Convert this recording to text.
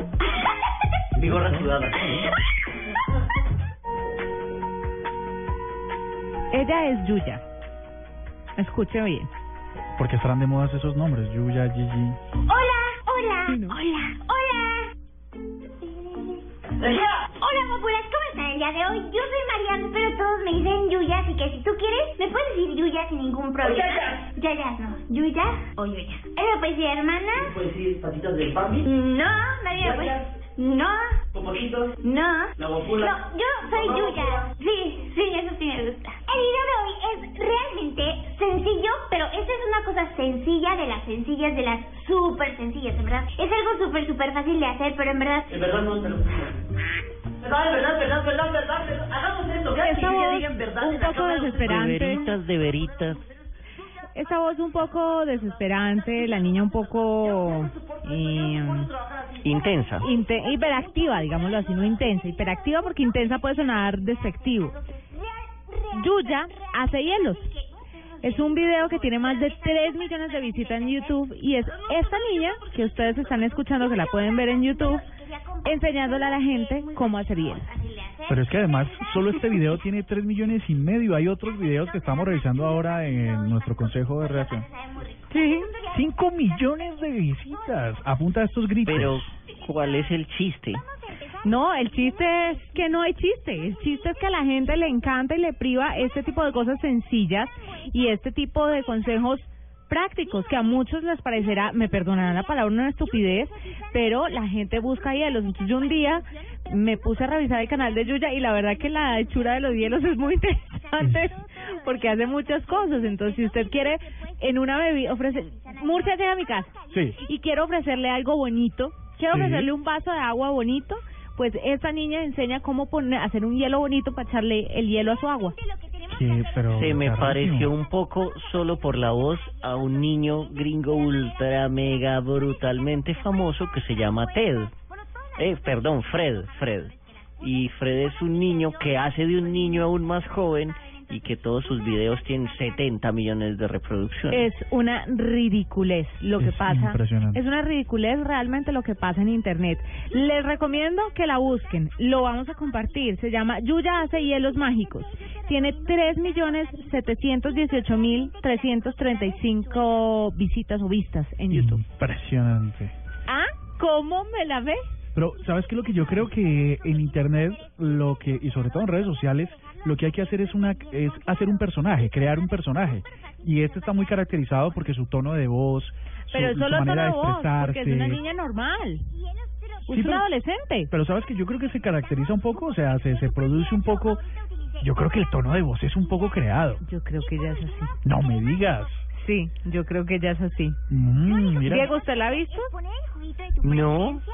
Digo rasurada. Ella es Yuya. Escuche bien. Porque estarán de moda esos nombres, Yuya, Gigi. Hola, hola, hola, hola. Hola, populas, ¿cómo están el día de hoy? Yo soy Mariana, pero todos me dicen Yuya, así que si tú quieres, me puedes decir Yuya sin ningún problema. Yaya. no. Yuya o Yuya. ¿Él me puede decir hermana? Puedes decir patitas del Bambi, No, nadie me puede. Yaya. No, popotitos, no. la No, bofula. yo soy Yuya. Sí, sí, eso sí me gusta. El video de hoy es realmente sencillo, pero esta es una cosa sencilla de las sencillas, de las súper sencillas, en verdad. Es algo súper, súper fácil de hacer, pero en verdad... En verdad no, pero... Verdad, verdad, verdad, verdad, verdad, verdad. Hagamos esto, que alguien que Esa voz diga en verdad un en la poco cámara. desesperante. de veritas. Esa voz un poco desesperante, la niña un poco eh, Intensa. inte- hiperactiva, digámoslo así, no intensa. Hiperactiva porque intensa puede sonar despectivo. Yuya hace hielos. Es un video que tiene más de 3 millones de visitas en YouTube y es esta niña que ustedes están escuchando, que la pueden ver en YouTube, enseñándole a la gente cómo hacer hielos. Pero es que además, solo este video tiene 3 millones y medio. Hay otros videos que estamos revisando ahora en nuestro consejo de reacción. Sí. 5 millones de visitas. Apunta a estos gritos. Pero, ¿cuál es el chiste? No, el chiste es que no hay chiste. El chiste es que a la gente le encanta y le priva este tipo de cosas sencillas y este tipo de consejos prácticos que a muchos les parecerá, me perdonarán la palabra, una estupidez, pero la gente busca hielos. Entonces yo un día me puse a revisar el canal de Yuya y la verdad que la hechura de los hielos es muy interesante porque hace muchas cosas. Entonces si usted quiere en una bebida, ofrece, Murcia llega a mi casa Sí. y quiero ofrecerle algo bonito, quiero Sí. ofrecerle un vaso de agua bonito, pues esta niña enseña cómo poner, hacer un hielo bonito para echarle el hielo a su agua. Sí, pero Se me rarísimo. pareció un poco, solo por la voz, a un niño gringo ultra mega brutalmente famoso que se llama Ted. Eh, perdón, Fred, Fred. Y Fred es un niño que hace de un niño aún más joven y que todos sus videos tienen 70 millones de reproducciones. Es una ridiculez lo que Es pasa. impresionante. Es una ridiculez realmente lo que pasa en internet. Les recomiendo que la busquen. Lo vamos a compartir. Se llama Yuya hace hielos mágicos. Tiene 3.718.335 visitas o vistas en YouTube. Impresionante. Ah, ¿cómo me la ve? Pero, ¿sabes qué? Lo que yo creo que en Internet, lo que y sobre todo en redes sociales, lo que hay que hacer es, una, es hacer un personaje, crear un personaje. Y este está muy caracterizado porque su tono de voz, su, Pero su solo es manera tono de de voz, expresarse... porque es una niña normal. Sí, es pero- una adolescente. Pero sabes que yo creo que se caracteriza un poco, o sea, se, se produce un poco... Yo creo que el tono de voz es un poco creado. Yo creo que ya es así. No me digas. Sí, yo creo que ya es así. Mm, mira. Diego, ¿usted la ha visto? No,